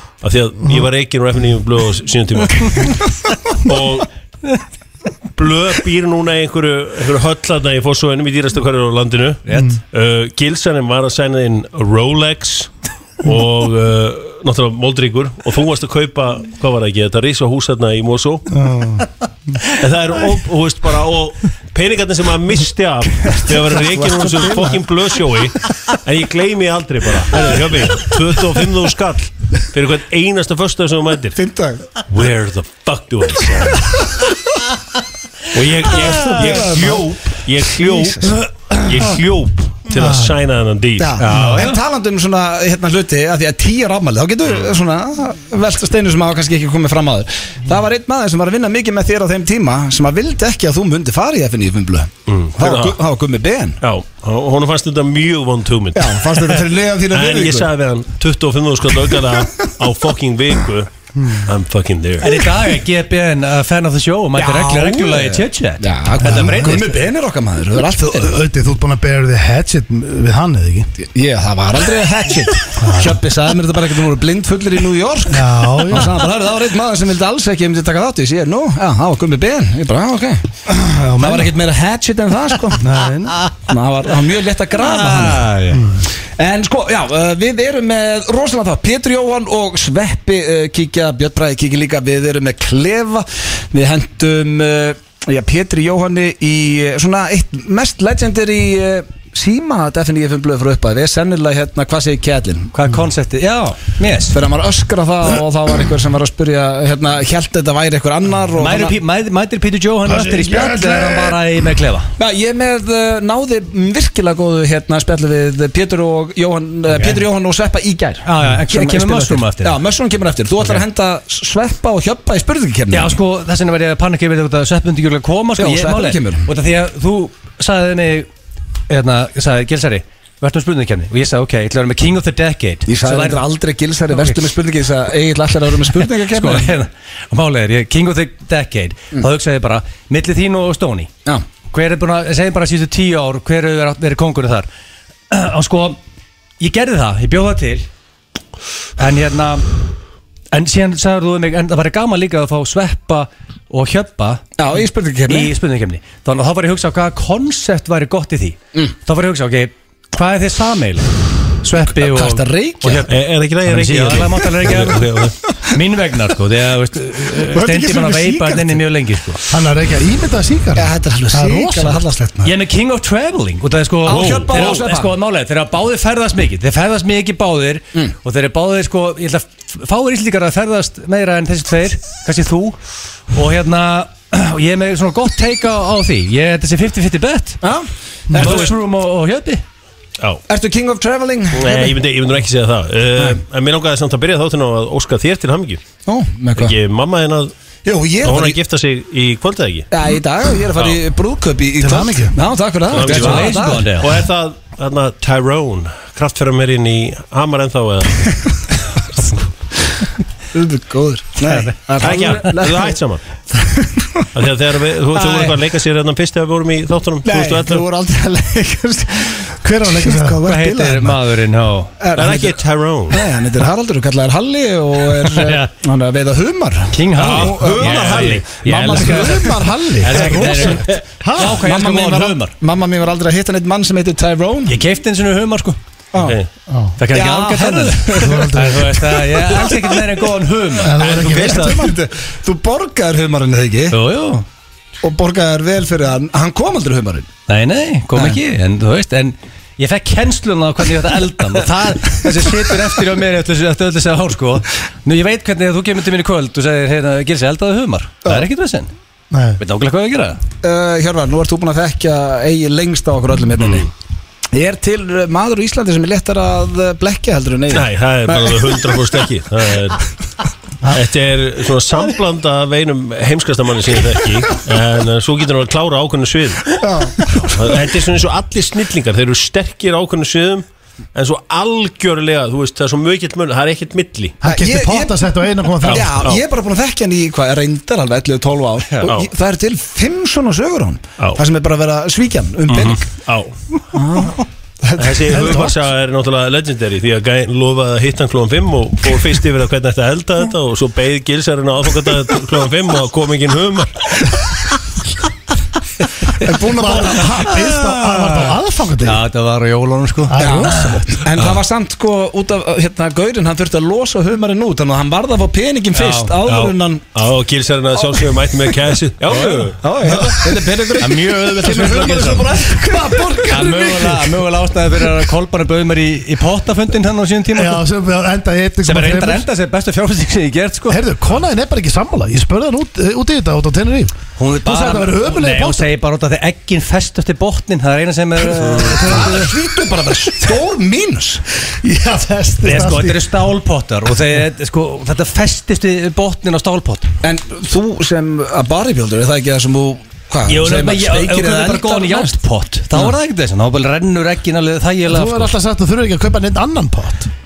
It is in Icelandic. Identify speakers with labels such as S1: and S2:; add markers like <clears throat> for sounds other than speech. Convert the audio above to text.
S1: af því að ég var reygin og FNI og um blöð á sínum
S2: <laughs>
S1: tíma og blöð býr núna í einhverju, einhverju höllatna í fórsóinum í dýrasta hverju á landinu
S3: Rétt.
S1: uh, Gilsanum var að sæna inn Rolex og uh, náttúrulega Moldríkur og þú varst að kaupa, hvað var það ekki, þetta rísa hús þarna í Mosó en það eru, og, og veist bara og peningarnir sem maður misti af þegar að vera reikin úr þessu fokkin blöðsjói en ég gleymi aldrei bara Herri, hjá mig, 25.000 skall fyrir hvern einasta föstudag sem þú mætir
S4: Fymtag
S1: Where the fuck do I sign? og ég,
S4: Ah,
S1: ég, ég hljóp ég hljóp ég hljóp til að sæna þennan dýr
S4: Ah. Já, en talandi um svona hérna hluti að því að tíu rámæli, þá getur svona velta steinu sem hafa kannski ekki komið fram áður Það var einn maður sem var að vinna mikið með þér á þeim tíma sem að vildi ekki að þú myndi fara í FNI Fumlu mm. Það var
S1: Hver
S4: Gu- það var Gummi Ben
S1: Já, og honum fannst þetta mjög vond hugmynd
S4: Já, fannst þetta fyrir leiðan þína
S1: en ég
S4: virðingu?
S1: sagði við hann 25.000 skall aukala á fucking viku
S4: Hmm.
S1: I'm fucking there
S3: En í dag er GBN uh, fan of the show og mætir
S4: Já,
S3: reglu- reglulega í
S4: ég.
S3: chit-chat
S4: Já,
S3: Þetta
S4: Gummi-
S3: breytist
S4: Gummi Ben er okkar maður, það er allt
S2: Þú- Auðvitað, þú ert búin að bera þig hatchet við hann eða ekki?
S4: Ég, það var aldrei <laughs> hatchet Hjöppi sagði mér þetta bara ekki, þú voru blindfullir í New York
S2: Já,
S4: Og
S2: já,
S4: sagði bara, "Herru, það var einn maður sem vildi alls ekki, ég myndi taka þátt í þessu." Ég er, nú, já, það var Gummi Ben Ég bara, já, ok
S2: já
S4: Það var ekkert meira hatchet en það sko
S2: Nei, nei.
S4: Ná, það, var, það var mjög lett að grafa hann
S3: Ah, já.
S4: En sko, já, uh, við erum með rosalega það Pétur Jóhann og Sveppi uh, kíkja Björn Bræði kíkja líka Við erum með Klefa Við hendum uh, já, Pétur Jóhanni í uh, svona eitt mest legendir í uh, síma FNF blöð frá uppæði Við erum sennilega hérna, hvað segir Kjellin?
S3: Hvað er konseptið? Já, yes.
S4: Þegar maður öskra það og það var einhver sem var að spyrja hérna, held þetta væri einhver annar og
S3: Mæri,
S4: þannig-
S3: pí, mæ, Mætir Pítur Jóhann
S2: Það
S3: eftir í
S2: sé
S3: spjall
S2: spjall.
S3: eða er hann bara í með klefa?
S4: Já, ég er með uh, náði virkilega góðu hérna spjallu við Pétur og Jóhann, okay. Pétur Jóhann og Sveppa í gær
S3: Já, já, en
S4: Sem
S3: ke- kemur
S4: ég spila
S3: Mushroom eftir?
S4: Já, Mushroom kemur eftir Þú ætlar að henda Sveppa og Hjöppa í spurningkemni
S3: Já, sko, þess vegna var ég að panika yfir þetta að sveppundi gjörlega koma sko,
S4: Já,
S3: ég-
S4: sveppur
S3: málið-
S4: kemur.
S3: Og það því að þú sagði mig, hérna, sagði Gilsari, verðum spurningkjarni Og ég sagði, ok, ég ætla að vera með King of the Decade Svo
S4: Ég sagði
S3: væri-
S4: þetta aldrei gilsæri
S3: Ok.
S4: verstu með spurningi Ég sagði um eiginlega allar
S3: <laughs>
S4: að vera með
S3: sko,
S4: spurningakemni
S3: hérna, og málið er, ég, King of the Decade Þá hugsaði ég bara, milli þín og Stóni
S4: Mm. Já,
S3: Hver er búin að, segjum bara síðustu tíu ár Hver er verið kongurinn þar <clears throat> Og sko, ég gerði það, ég bjóð það til En hérna En síðan sagður þú við mig En það var gaman líka að fá sveppa og hjöppa
S4: já í spurningakemni
S3: Í spurningkemni Þannig að þá var ég að hugsa hvaða konsept væri gott í því
S4: Mm.
S3: Þá var ég að hugsa, ok, hvað er þið sameil Sveppi og
S4: Hvað ertu að reykja?
S3: og Hjöbba.
S1: Er, er ekki nægir
S3: Já, það er máttalega reykja.
S1: <laughs> ekki
S3: Mín vegna, sko, þegar, veist Stendi
S2: ekki
S3: mann að
S2: svona
S3: veipa
S2: sígarettu?
S3: henni mjög lengi, sko
S2: Hann er ekki að ímynda síkar
S4: Já, þetta er alveg
S2: rosalega
S4: sýkala hallarslegt
S3: Ég er með King of Traveling og það er sko,
S4: Á Hjöbba og
S3: þeirra,
S4: Sveppa.
S3: er sko málega, þeirra báðir ferðast mikið þeir ferðast mikið báðir
S4: Mm.
S3: og þeirra báðir sko, ég ætla að fáir íslíkar að ferðast meira en þessi tveir, kannski þú og hérna <clears throat> og ég er með svona gott teika á á því ég er þessi 50-50 bet
S4: Já, Ertu-
S3: Mushroom og, og Hjöbbi
S1: Já
S4: Ertu king of traveling?
S1: Nei, ég myndi, ég myndi nú ekki segja það uh, En mér langaði samt að byrja þáttinn á að óska þér til hamingju
S4: Ó, með hvað?
S1: Ekki mamma þinn að
S4: Jú, ég
S1: að
S4: er
S1: hún er
S4: það
S1: að gifta sig í kvöld eða ekki
S4: Já, í dag, ég er að fara í brúðköp í, í
S2: Til
S4: kvöld.
S2: hamingju.
S4: Já, takk fyrir
S1: Til
S4: það
S1: hamingju.
S4: Glæsilegt.
S3: Congratulations, Blondell.
S1: Og er það þarna Tyrone Kraftferðarmerinn í Hamar ennþá eða
S4: Þú ert góður Nei, það
S1: Ekki,
S4: er
S1: þú er hægt saman Af því að Þegar við, þú, þú voru eitthvað að leika sér hérna fyrst þegar við vorum í þáttunum
S4: Nei, þú
S1: 2011
S4: voru aldrei að leikast
S2: Hver á að leika sér?
S4: Hvað
S3: Hvað heitir maðurinn á
S1: Það er ekki Tyrone
S4: Nei, hann heitir Haraldur og kallaði Halli og er,
S3: <laughs> Já.
S4: eh, hann er að veiða humar
S3: King Halli
S1: Já, Humar Halli.
S3: Ég
S4: Mamma
S3: elskar þetta
S4: humar Halli
S3: Það er ekki
S4: Ha?
S3: Já, hvað ég
S4: Mamma
S3: elskar
S4: mín
S3: góðan
S4: var-
S3: humar
S4: Mamma mín var aldrei að hitta neitt mann sem heitir Tyrone
S3: Ég keipti eins og humar sko
S1: Ok.
S3: Það kann ekki
S4: Já,
S3: ágætt
S4: herðu. <laughs>
S3: hennar Þú veist það, ég elskar ekki meira en góðan humar
S2: Það er
S1: En
S2: ekki
S1: þú veist að
S4: Þú- Þú borgaðir humarinn eða ekki
S3: Jú, jú
S4: og borgaðir vel fyrir hann hann kom aldrei humarinn
S3: Nei, nei, kom ekki, en þú veist, en ég fekk kensluna á hvernig ég ætti að elda hann og það, þessi situr eftir á mér eftir, eftir öll þessi hár, sko Nú, ég veit hvernig að þú kemur til mín í kvöld og segir, hérna, Gilsi, eldaðu humar Það er ekkit vissinn,
S2: Nei,
S3: veit nákvæmlega hvað við að gera
S4: uh, Hjörvar, nú ert þú búin að þekkja eigi lengst á okkur öllum hérna mm. Er til eh, maður í Íslandi sem er lettar að eh, blekkja heldur en eigi?
S1: Nei, það er bara 100% ekki Það er Þetta er svona samblanda af einum heimskastamanni sem ég þekki en uh, svo getur hann að klára ákveðinu svið Þetta er svona eins og allir snillingar þeir eru sterkir á ákveðinu sviðum en svo algjörlega, þú veist, það er svo mjögill mun það er ekkert milli
S2: hann
S4: Ég-
S2: kipti
S4: ég-
S2: pottasett á 1,3
S4: Já,
S1: já.
S4: ég er bara búin að þekkja hann í hvað reyndar alveg 11-12 ár
S1: Já.
S4: og ég, það er til 5 svona sögur á hann
S1: Já. Mhm.
S4: það sem er bara að vera svíkjan um pening
S1: Á, Þessi hugfarsaga er náttúrulega legendary því að Gæn lofaði að hitta hann klóðan 5 og fór fyrst yfir að hvernig ætti að elda þetta og svo beigð gilsarinn á aðfangandag klóðan 5 og það kom enginn humar
S2: er búin að bara hann byrst á að var það aðfangandi
S3: Já, þetta var á jólunum sko
S2: Það er rosalegt
S4: En það var samt sko út af hérna Gaurinn hann þurfti að losa humarinn út Þannig að hann varði að fá peningin fyrst áður en hann
S1: Já, og gilsarinn að sjálfsögum mætti með kæsi Já, já,
S4: Já, já, þetta er peningurinn
S3: Það er mjög auðvitað að svindla Gilsson.
S4: Hvað borgar
S3: Það er mögulega- mögulega ástæði fyrir að Kolbarn bauð mér í, í pottafundin hann á síðan tíma
S2: Já,
S3: sko.
S2: sem við enda í
S3: sem er reyndar
S2: 1,3
S3: enda sem bestu fjárfæsting sem ég hef gert sko
S2: Herðu, konaðin er bara ekki sammála Ég spurði hann út, eh, út í þetta út á Teneríf
S3: Hún
S2: Þú sagði að það væri ömurlegur
S3: Nei, hún
S2: pottur.
S3: segi bara út af því egginn festast í botnin Það er eina sem er eh,
S4: Það hlýtur bara að vera stór mínus
S2: Já, þess
S3: Nei, sko, þetta eru stálpottar og þeir, sko, þetta festist í botnin á stálpott
S4: En þú sem að baribjöldur Er það ekki það sem þú Hvað,
S3: Ég var
S4: segir
S3: nefnilega,
S4: maður,
S3: ég- ef
S4: steikir
S3: þú
S4: eða
S3: er bara góðan í
S4: eldar mest?
S3: játpott Þá er það ekkert þess, þá bara rennur egginn alveg þægilega
S2: Þú er
S3: sko.
S2: alltaf sagt að þú þurfur ekki að kaupa neitt annan pott